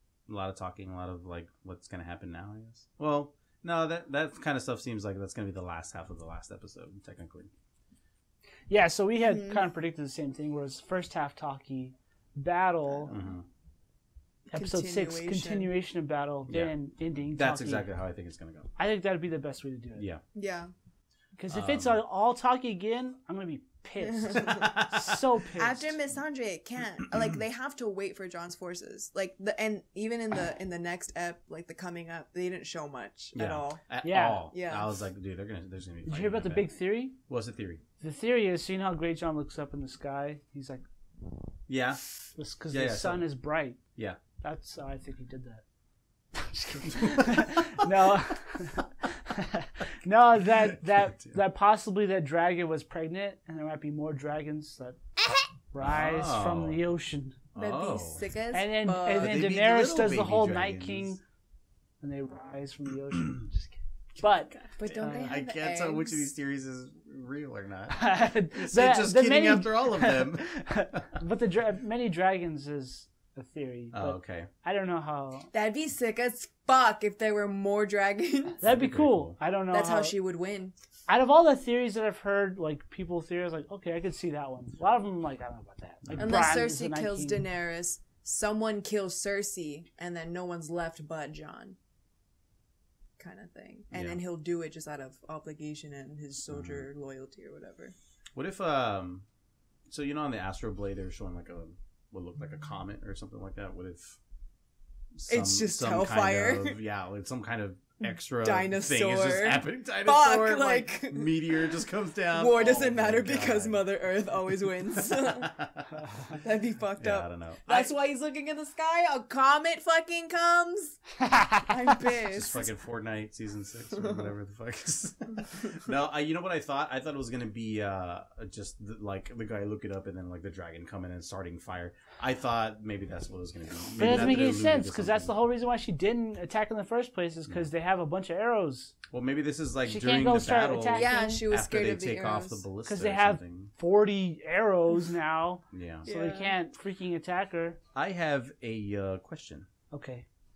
A lot of talking, a lot of like what's going to happen now. I guess. Well, no, that that kind of stuff seems like that's going to be the last half of the last episode, technically. Yeah, so we had Mhm. kind of predicted the same thing, whereas first half talkie, battle, hmm episode six, Continuation. continuation of battle, Yeah. then ending. That's talkie. exactly how I think it's going to go. I think that'd be the best way to do it. Yeah. Yeah. Because if it's Um, all, all talkie again, I'm gonna be pissed. so pissed. After Missandei it can't like they have to wait for Jon's forces. Like the and even in the in the next ep, like the coming up, they didn't show much at Yeah. all. At Yeah. all. Yeah. I was like, dude, they're gonna. There's gonna be. Did you hear about the in big theory? What's the theory? The theory is, seeing how great Jon looks up in the sky, he's like, Yeah. because Yeah, the yeah, sun so- is bright. Yeah. That's how I think he did that. Just kidding. no, no, that that that possibly that dragon was pregnant, and there might be more dragons that rise from Oh. the ocean. That'd Oh. be sick as And then fuck. and then they be Daenerys does the whole dragons. Night King, and they rise from the ocean. Just kidding. But But don't they Uh, have I can't tell which of these theories is real or not. the, You said just kidding many- after all of them. but the dra- many dragons is a theory. oh, But okay. I don't know how. That'd be sick as fuck if there were more dragons. That'd be cool. cool. I don't know. That's how she would win. Out of all the theories that I've heard, like people theories, like okay, I could see that one. A lot of them, like I don't know about that. Like, Unless Bran Cersei kills King. Daenerys, someone kills Cersei, and then no one's left but Jon. Kind of thing. And Yeah. then he'll do it just out of obligation and his soldier Mm-hmm. loyalty or whatever. What if um, so you know on the Astro Blade they're showing like a what looked like a comet or something like that. What if It's just kind hellfire. of- yeah, like some kind of extra Dinosaur. thing is just happening. Dinosaur, Fuck, like, like- meteor just comes down. War Oh doesn't my matter because Mother Earth always wins. That'd be fucked I up. don't know. That's I, why he's looking in the sky. A comet fucking comes. I'm pissed. just pissed. fucking Fortnite season six or whatever the fuck. Is. no, I, you know what I thought? I thought it was gonna be uh just the, like the guy look it up and then like the dragon coming and starting fire. I thought maybe that's what it was gonna be. But Maybe it doesn't make any sense because that's the whole reason why she didn't attack in the first place is because they have a bunch of arrows. Well, maybe this is like She can't during go the start battle. attacking. yeah, she was after scared they of the take off arrows. the ballista Because they or have something. 40 arrows now, Yeah. so they can't freaking attack her. I have a uh, question. Okay.